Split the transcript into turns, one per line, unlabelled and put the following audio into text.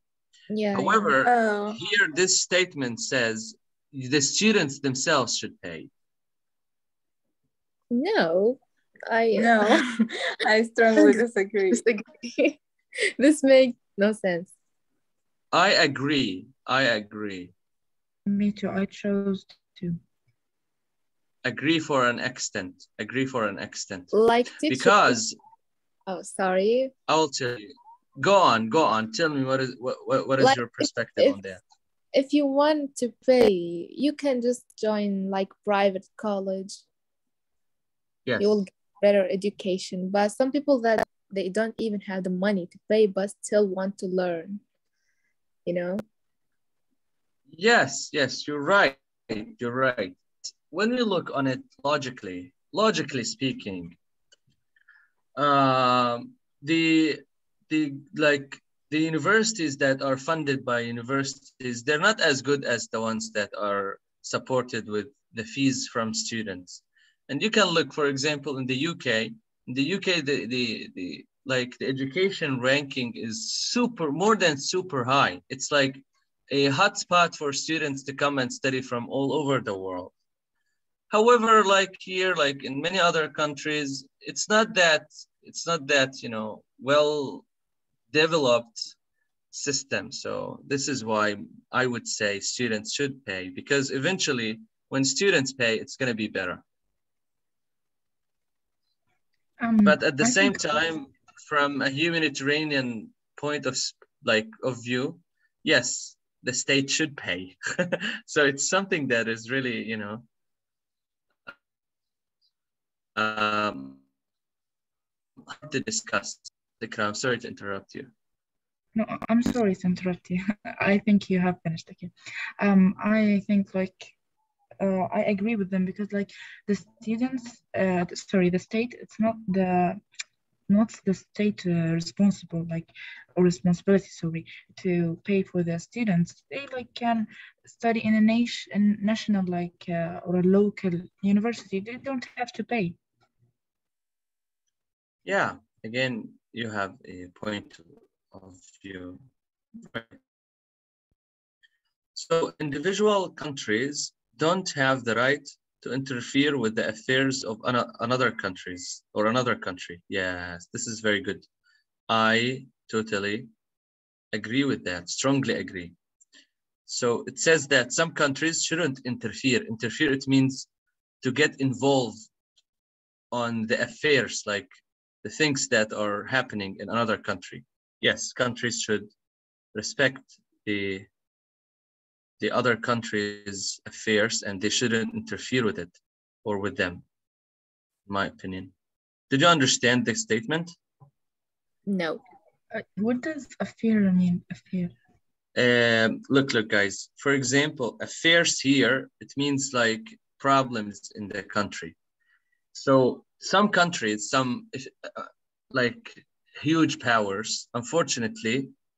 Yeah.
However,
Oh,
here this statement says the students themselves should pay.
No, I
no, uh, I strongly disagree.
disagree. this makes no sense.
I agree. I agree.
Me too. I chose to
Agree for an extent. Agree for an extent.
Like teacher.
Because
oh, sorry.
I'll tell you. Go on, go on. Tell me what is what, what, what is
Like,
your
if-
perspective on that?
If you want to pay, you can just join like private college.
Yes.
You will get better education. But some people that they don't even have the money to pay, but still want to learn. You know.
Yes, yes, you're right. You're right. When we look on it logically, logically speaking, um, the the like the universities that are funded by universities, they're not as good as the ones that are supported with the fees from students. And you can look, for example, in the UK. In the UK, the the the, like the education ranking is super, more than super high. It's like a hotspot for students to come and study from all over the world. However, like here, like in many other countries, it's not that, it's not that, you know, well developed system. So this is why I would say students should pay because eventually when students pay, it's going to be better.
Um,
But at the
I
same time, from a humanitarian point of like of view, yes, the state should pay. so it's something that is really, you know, um, hard to discuss. Ikram, sorry to interrupt you.
No, I'm sorry to interrupt you. I think you have finished. Okay. Um, I think like uh, I agree with them because like the students, uh, sorry, the state, it's not the not the state uh, responsible like or responsibility sorry to pay for the students they like can study in a nation national like uh, or a local university they don't have to pay
Yeah, again, you have a point of view. Right. So individual countries don't have the right to interfere with the affairs of ano- another countries or another country. Yes, this is very good. I totally agree with that, strongly agree. So it says that some countries shouldn't interfere. Interfere, it means to get involved on the affairs, like the things that are happening in another country. Yes, countries should respect the the other country's affairs and they shouldn't interfere with it or with them, in my opinion. Did you understand the statement?
No.
uh, what does affair mean affair
Um, look, look, guys. For example, affairs here, it means like problems in the country. So some countries, some uh, like huge powers, unfortunately,